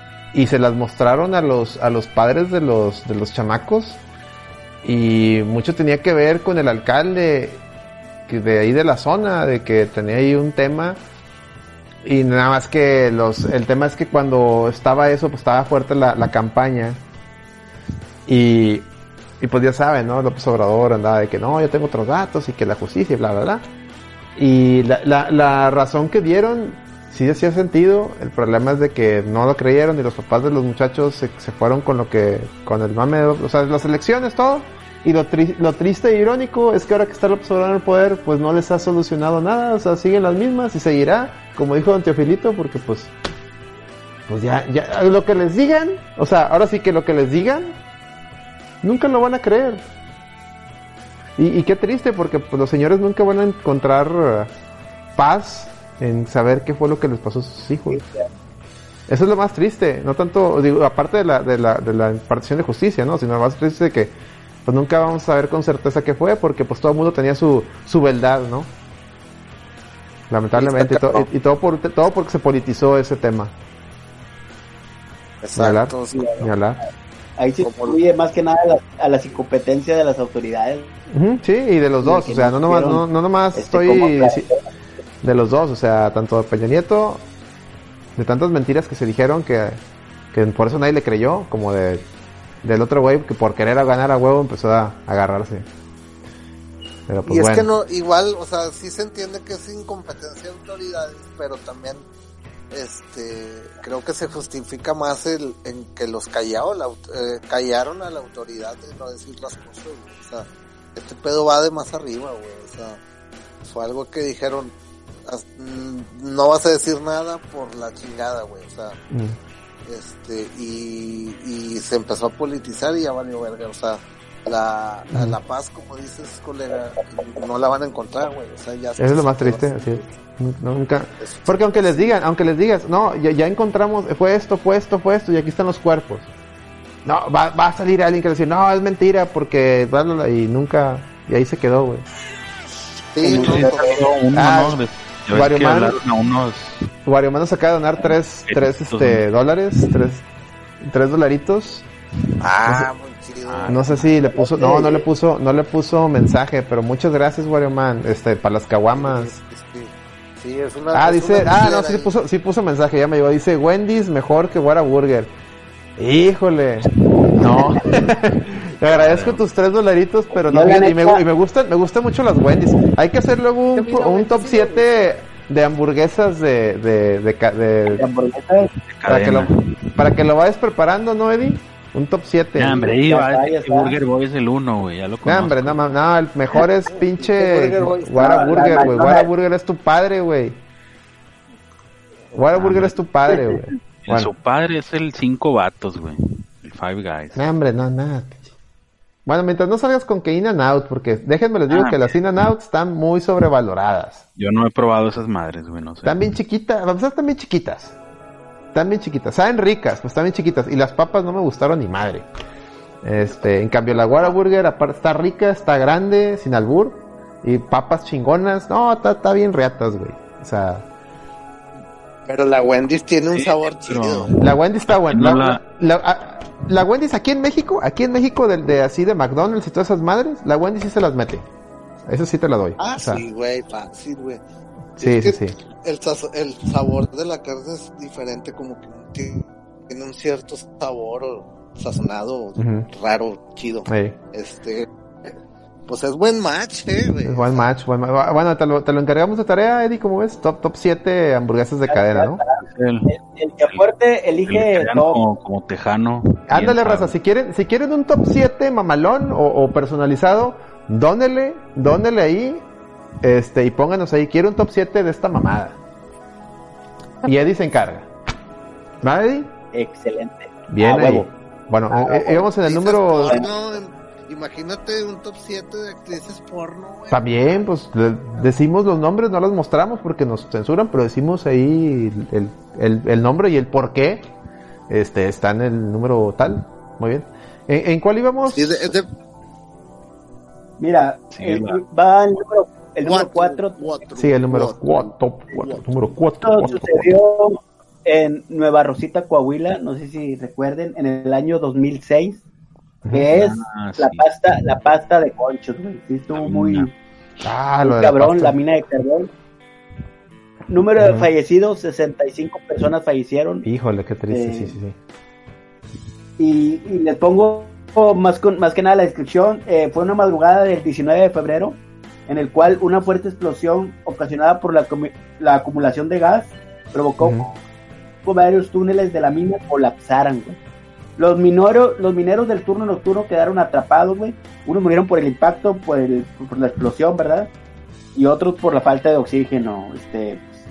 y se las mostraron a los a los padres de los de los chamacos. Y mucho tenía que ver con el alcalde de ahí de la zona de que tenía ahí un tema. Y nada más que los el tema es que cuando estaba eso pues estaba fuerte la, la campaña. Y y pues ya saben, ¿no? López Obrador andaba de que no, yo tengo otros datos y que la justicia y bla, bla, bla. Y la, la, la razón que dieron sí hacía sentido. El problema es de que no lo creyeron y los papás de los muchachos se, se fueron con lo que, con el mame, o sea, las elecciones, todo. Y lo, lo triste e irónico es que ahora que está López Obrador en el poder, pues no les ha solucionado nada. O sea, siguen las mismas y seguirá, como dijo Don Teofilito, porque pues, pues ya, ya, lo que les digan, o sea, ahora sí que lo que les digan, nunca lo van a creer. Y, y qué triste, porque pues, los señores nunca van a encontrar eh, paz en saber qué fue lo que les pasó a sus hijos. Eso es lo más triste, no tanto, digo, aparte de la, de la, de la impartición de justicia, ¿no? Sino lo más triste de que pues nunca vamos a saber con certeza qué fue, porque pues todo el mundo tenía su, su verdad, ¿no? Lamentablemente, y, to- y- y todo, por, todo porque se politizó ese tema. Exacto. sí. Ni hablar. Ahí se incluye más que nada a la, a las incompetencias de las autoridades. Sí, y de los Y dos, o sea, no no nomás, no, no nomás este, estoy sí, de los dos, o sea, tanto de Peña Nieto, de tantas mentiras que se dijeron que, que por eso nadie le creyó, como de del otro güey que por querer a ganar a huevo empezó a agarrarse. Pero pues y es bueno. que no, igual, o sea, sí se entiende que es incompetencia de autoridades, pero también, este, creo que se justifica más el, en que los callado, la eh, callaron a la autoridad de no decir las cosas, güey. O sea, este pedo va de más arriba, güey. O sea, fue algo que dijeron, "As- mm, no vas a decir nada por la chingada, güey. O sea, Mm. este y, y se empezó a politizar y ya valió verga, o sea, la, la, la paz, como dices, colega, no la van a encontrar, güey, o sea, ya... Eso es lo más triste, así es. Nunca, porque aunque les digan, aunque les digas, no, ya, ya encontramos, fue esto, fue esto, fue esto, y aquí están los cuerpos. No, va, va a salir alguien que va a decir, no, es mentira, porque, bla, bla, bla", y nunca, y ahí se quedó, güey. Sí, no, Sí, no, Ah, Wario que Man. hablaron a unos Wario Man nos acaba de donar tres, tres, este, dólares, tres, tres dolaritos. Ah. Ah, No sé si le puso, no, no le puso, no le puso mensaje, pero muchas gracias, Wario Man, este, para las caguamas. Sí, es una... Ah, es dice, una ah, no, sí ahí. puso, sí puso mensaje, ya me llegó. Dice, Wendy's mejor que Whataburger. Híjole, no. Te agradezco tus tres dolaritos, pero no, bien, y, me, y me gustan, me gustan mucho las Wendy's. Hay que hacer luego un, top sí, 7 de hamburguesas de, de, de, de- La hamburguesa de para que lo, para que lo vayas preparando, ¿no, Eddie? Un top 7. Ya, hombre, este está. Burger Boy es el uno, güey, ya lo No, conozco. hombre, no, no, el mejor es pinche Burger No, la- güey. la- Whataburger es tu padre, güey. Whataburger es tu padre, güey. Bueno. Su padre es el cinco vatos, güey. El Five Guys. No, hombre, no, nada. Bueno, mientras no salgas con que In and Out, porque déjenme les digo Ah, que las In and Out están muy sobrevaloradas. Yo no he probado esas madres, güey, no sé. Están bien chiquitas, vamos a están bien chiquitas. Están bien chiquitas, saben ricas, pues están bien chiquitas. Y las papas no me gustaron ni madre. Este, en cambio la Whataburger aparte está rica, está grande, sin albur. Y papas chingonas, no, está, está bien reatas, güey. O sea, Pero la Wendy's tiene un Sí, sabor chido. La Wendy's está buena. No La, la- la- Wendy's aquí en México, aquí en México del de así de McDonald's y todas esas madres, la Wendy's sí se las mete. Eso sí te la doy. Ah, O sea, sí, güey, fácil, güey. sí, sí, sí. El, sazo- el sabor de la carne es diferente, como que tiene, un cierto sabor o sazonado, raro, chido. Sí, Este, pues es buen match, eh, güey. es buen match, buen ma- Bueno, te lo, te lo encargamos de tarea, Eddie, ¿cómo ves? Top, top 7 hamburguesas de cadena, ¿no? El, El, el que el elige top. como, como tejano. Ándale, sabe. raza, si quieren, si quieren un top 7 mamalón o, o personalizado, dónele, dónele ahí, este, y pónganos ahí, quiero un top 7 de esta mamada. Y Eddie se encarga. ¿Va, Eddie? Excelente. Bien Ah, ahí. Bueno, Ah, eh, eh, íbamos en el número... porno, imagínate un top 7 de actrices porno, güey. También, pues le- decimos los nombres, no los mostramos porque nos censuran, pero decimos ahí el, el, el nombre y el por qué este, está en el número tal. Muy bien. ¿En, en cuál íbamos? Sí, es de- es de- Mira, Sí, el- va. va el número el número 4 Sí, el número 4, top 4, número 4. Esto sucedió en Nueva Rosita, Coahuila, no sé si recuerden, en el año 2006, que es Ah, la pasta la pasta de conchos, güey. Sí, estuvo La muy. Ah, muy de la cabrón, la mina de carbón. Número de Ujú. fallecidos, 65 personas fallecieron. Híjole, qué triste, Eh, sí, sí, sí. y, y les pongo más, con, más que nada la descripción. eh, fue una madrugada del 19 de febrero en el cual una fuerte explosión ocasionada por la, la acumulación de gas provocó que varios túneles de la mina colapsaran, güey. Los, minoro- los mineros del turno nocturno quedaron atrapados, güey. Unos murieron por el impacto, por, el, por la explosión, ¿verdad? Y otros por la falta de oxígeno. Este,